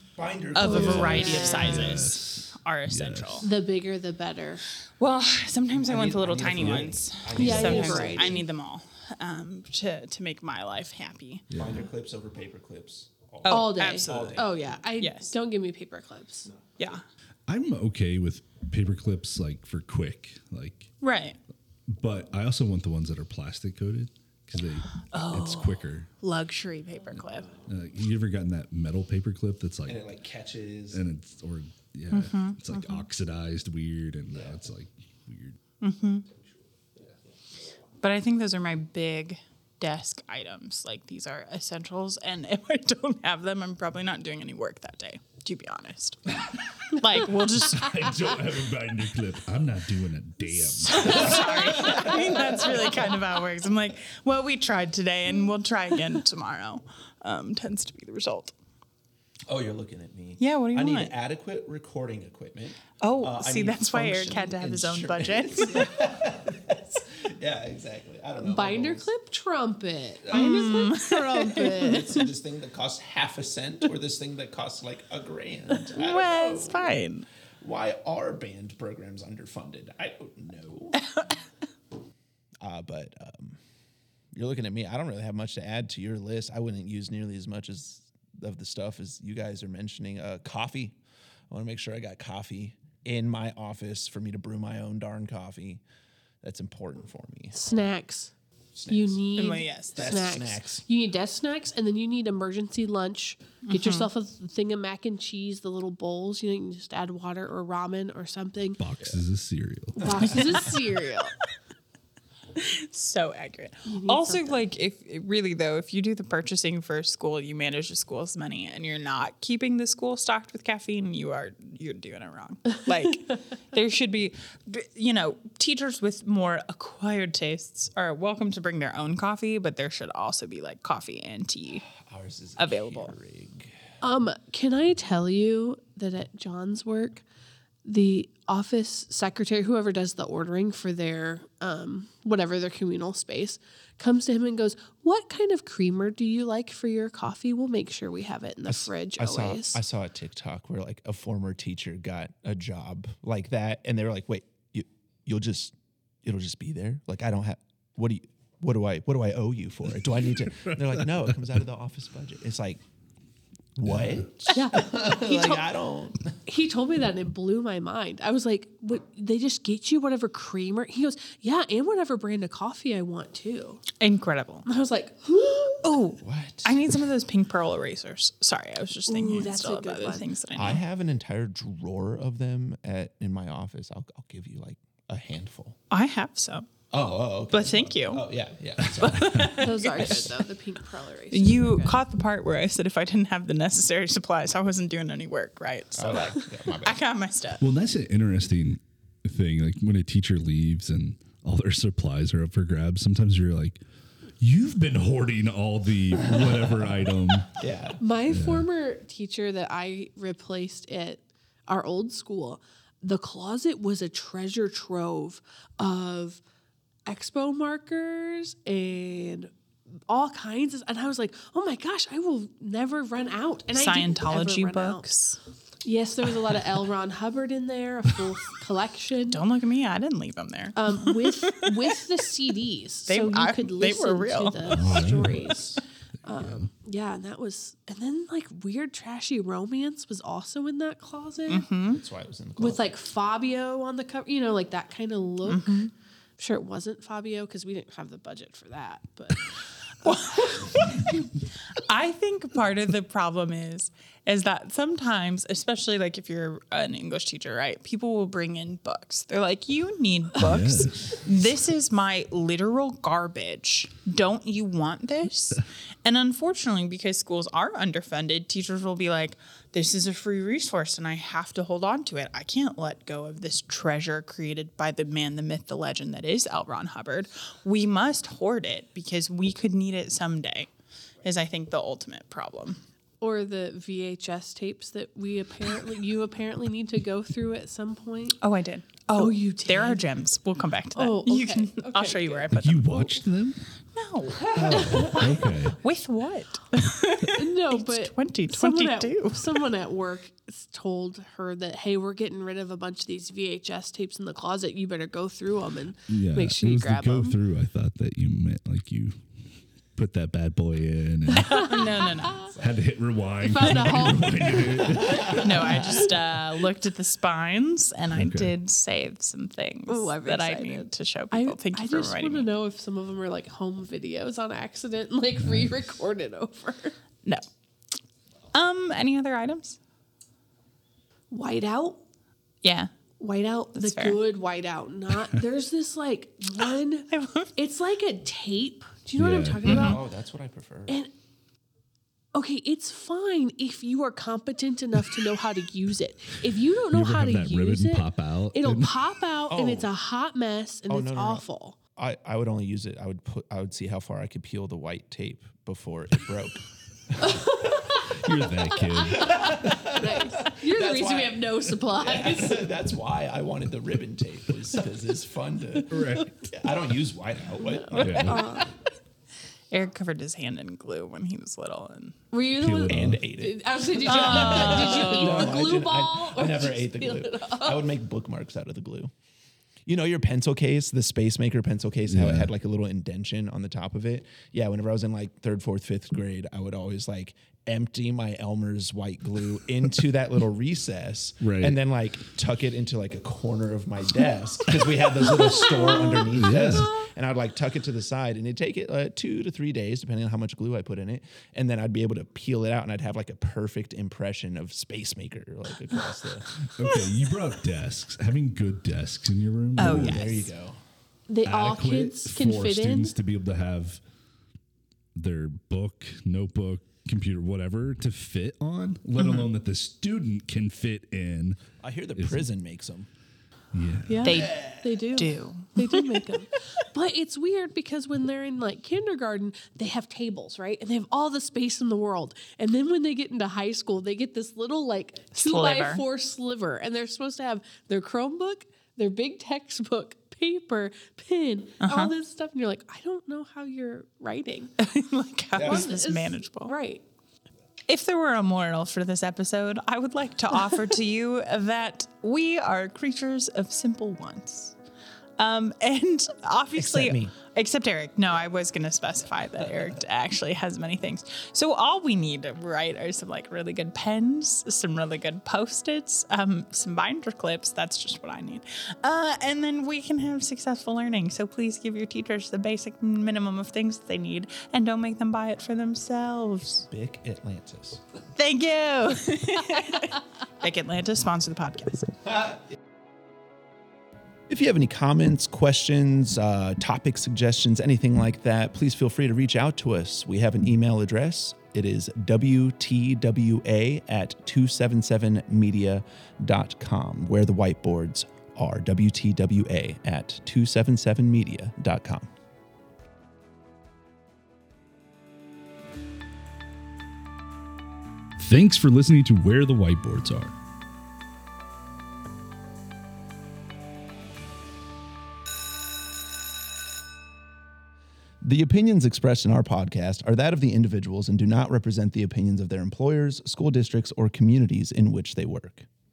Binder of a variety of sizes are essential. The bigger, the better. Well, sometimes I, want the little tiny variety. ones. I need Yeah, I need sometimes variety. I need them all um, to to make my life happy. binder clips over paper clips. All day. absolutely. Oh yeah. I Yes. don't give me paper clips. Yeah, I'm okay with paper clips like for quick, like, right. but I also want the ones that are plastic coated because they Oh. it's quicker. Luxury paperclip. Uh, you ever gotten that metal paper clip that's like And it like catches. and it's or yeah, Mm-hmm, it's like oxidized weird and uh, it's like weird. But I think those are my big desk items. Like these are essentials, and if I don't have them, I'm probably not doing any work that day. To be honest, like we'll just. I don't have a binder clip. I'm not doing a damn. I mean, that's really kind of how it works. I'm like, well, we tried today, and we'll try again tomorrow. Um, tends to be the result. Oh, you're looking at me. Yeah, what do you I I want? need adequate recording equipment. Oh, Uh, I see, need that's why Eric function had to have his own insurance. budget. yeah, exactly. I don't know. Binder clip trumpet. Binder clip trumpet. It's this thing that costs half a cent or this thing that costs like a grand. I don't well, know. it's fine. Why are band programs underfunded? I don't know. uh, but um, you're looking at me. I don't really have much to add to your list. I wouldn't use nearly as much as of the stuff as you guys are mentioning. Uh, coffee. I want to make sure I got coffee in my office for me to brew my own darn coffee. That's important for me. snacks. You need Well, yes, that's snacks. snacks. You need desk snacks, and then you need emergency lunch. Get yourself a thing of mac and cheese, the little bowls. You know, you can just add water or ramen or something. Boxes of cereal. Boxes of cereal. so accurate. Mm-hmm. Also, like if really though, if you do the purchasing for a school, you manage the school's money, and you're not keeping the school stocked with caffeine, you are you're doing it wrong. Like there should be, you know, teachers with more acquired tastes are welcome to bring their own coffee, but there should also be like coffee and tea. Ours is Available. Keurig. Um, can I tell you that at John's work, the office secretary, whoever does the ordering for their um, whatever their communal space, comes to him and goes, "What kind of creamer do you like for your coffee? We'll make sure we have it in the fridge I saw always." I saw a TikTok where like a former teacher got a job like that, and they were like, "Wait, you you'll just it'll just be there? Like I don't have what do you what do I what do I owe you for it? Do I need to?" And they're like, "No, it comes out of the office budget." It's like what? like I don't. He told me that and it blew my mind. I was like, "What? They just get you whatever creamer?" He goes, "Yeah, and whatever brand of coffee I want too." Incredible. I was like, Oh, What? I need some of those pink pearl erasers. Sorry, I was just thinking that's still a good about the one. things that I I need. have an entire drawer of them at in my office. I'll I'll give you like a handful. I have some, Oh, oh okay. but thank you. oh yeah, yeah. Sorry. "Those are good though. The pink pearl erasers." You caught the part where I said if I didn't have the necessary supplies, I wasn't doing any work, right? Oh. So like, my I got my stuff. Well, that's an interesting thing. Like when a teacher leaves and all their supplies are up for grabs, sometimes you're like, you've been hoarding all the whatever item. yeah. My former teacher that I replaced at our old school, the closet was a treasure trove of expo markers and all kinds of and I was like, "Oh my gosh, I will never run out." And I didn't Scientology ever run out. books. Yes, there was a lot of L. Ron Hubbard in there, a full collection. Don't look at me. I didn't leave them there. Um, with with the CDs, They- so you I- could they were listen real. to the stories. Um, yeah, and that was, and then like weird trashy romance was also in that closet Mm-hmm. That's why it was in the closet. with like Fabio on the cover, you know, like that kind of look. Mm-hmm. I'm sure it wasn't Fabio because we didn't have the budget for that, but I think part of the problem is is that sometimes, especially like if you're an English teacher, right? People will bring in books. They're like, "You need books. This is my literal garbage. Don't you want this?" And unfortunately, because schools are underfunded, teachers will be like, "This is a free resource and I have to hold on to it. I can't let go of this treasure created by the man, the myth, the legend that is L. Ron Hubbard. We must hoard it because we could need it someday." is I think the ultimate problem. or the VHS tapes that we apparently you apparently need to go through at some point. Oh, I did. Oh, you did. There are gems. We'll come back to that. Oh, you okay, can. I'll okay, show you where I put them. You watched them? No, Okay. with what? No, but someone at- 2022. Someone at work s- told her that, hey, we're getting rid of a bunch of these VHS tapes in the closet. You better go through them and Yeah. make sure it you was the grab go them. through. I thought that you meant like you put that bad boy in and no, no, no, had to hit rewind. Found a home. no. I just uh, looked at the spines and I did save some things Ooh, I'm that I excited. need to show I, people. Thank you I for just reminding want to me. know if some of them are like home videos on accident and like re-recorded over. No. Um. Any other items? Whiteout, Yeah. whiteout, the fair. good whiteout. Not there's this like one. I love- it's like a tape Do you know what Yeah. Mm-hmm. I'm talking about? Oh, that's what I prefer. Okay, it's fine if you are competent enough to know how to use it. If you don't know ever how have to that ribbon use it, pop out it'll and- pop out and it's a hot mess and Oh, it's no, no, no. awful. I, I would only use it. I would put. I would see how far I could peel the white tape before it broke. You're that kid. Nice. You're the That's reason we why- have no supplies. that's why I wanted the ribbon tape was because it's fun to. Right. I don't use whiteout. What? Yeah. Eric covered his hand in glue when he was little, and Were you the Peel one? it And ate it. I was saying, did you, did you eat Uh, No, the I glue didn't. I- ball? I, or never just ate the peel glue. it off? I would make bookmarks out of the glue. You know your pencil case, the Space Maker pencil case, how it Yeah. had like a little indention on the top of it. Yeah, whenever I was in like third, fourth, fifth grade, I would always like empty my Elmer's white glue into that little recess, Right. and then like tuck it into like a corner of my desk because we had this little store underneath desk, and I'd like tuck it to the side, and it'd take it uh, two to three days depending on how much glue I put in it, and then I'd be able to peel it out, and I'd have like a perfect impression of Space Maker like across the. Okay, you brought up desks. Having good desks in your room. Oh, will yeah. There you Yes. go. They all adequate kids can for fit in. students to be able to have their book, notebook, computer, whatever to fit on, let Uh-huh. alone that the student can fit in. I hear the prison makes them. Yeah, They they do. do. They do make them. but it's weird because when they're in like kindergarten, they have tables, right? And they have all the space in the world. And then when they get into high school, they get this little like two by Sliver. four sliver. And they're supposed to have their Chromebook, their big textbook, paper, pen, all Uh-huh. this stuff. And you're like, I don't know how you're writing. like how is this It's- manageable? Right. If there were a moral for this episode, I would like to offer to you that we are creatures of simple wants. Um, and obviously, Except me. except Eric. No, I was going to specify that Eric actually has many things. So all we need to write are some like really good pens, some really good post-its, um, some binder clips. That's just what I need. Uh, and then we can have successful learning. So please give your teachers the basic minimum of things that they need, and don't make them buy it for themselves. Bic Atlantis. Thank you. Big Atlanta sponsor the podcast. If you have any comments, questions, uh, topic suggestions, anything like that, please feel free to reach out to us. We have an email address. It is WTWA at 277media.com, where the whiteboards are WTWA at 277media.com. Thanks for listening to Where the Whiteboards Are. The opinions expressed in our podcast are that of the individuals and do not represent the opinions of their employers, school districts, or communities in which they work.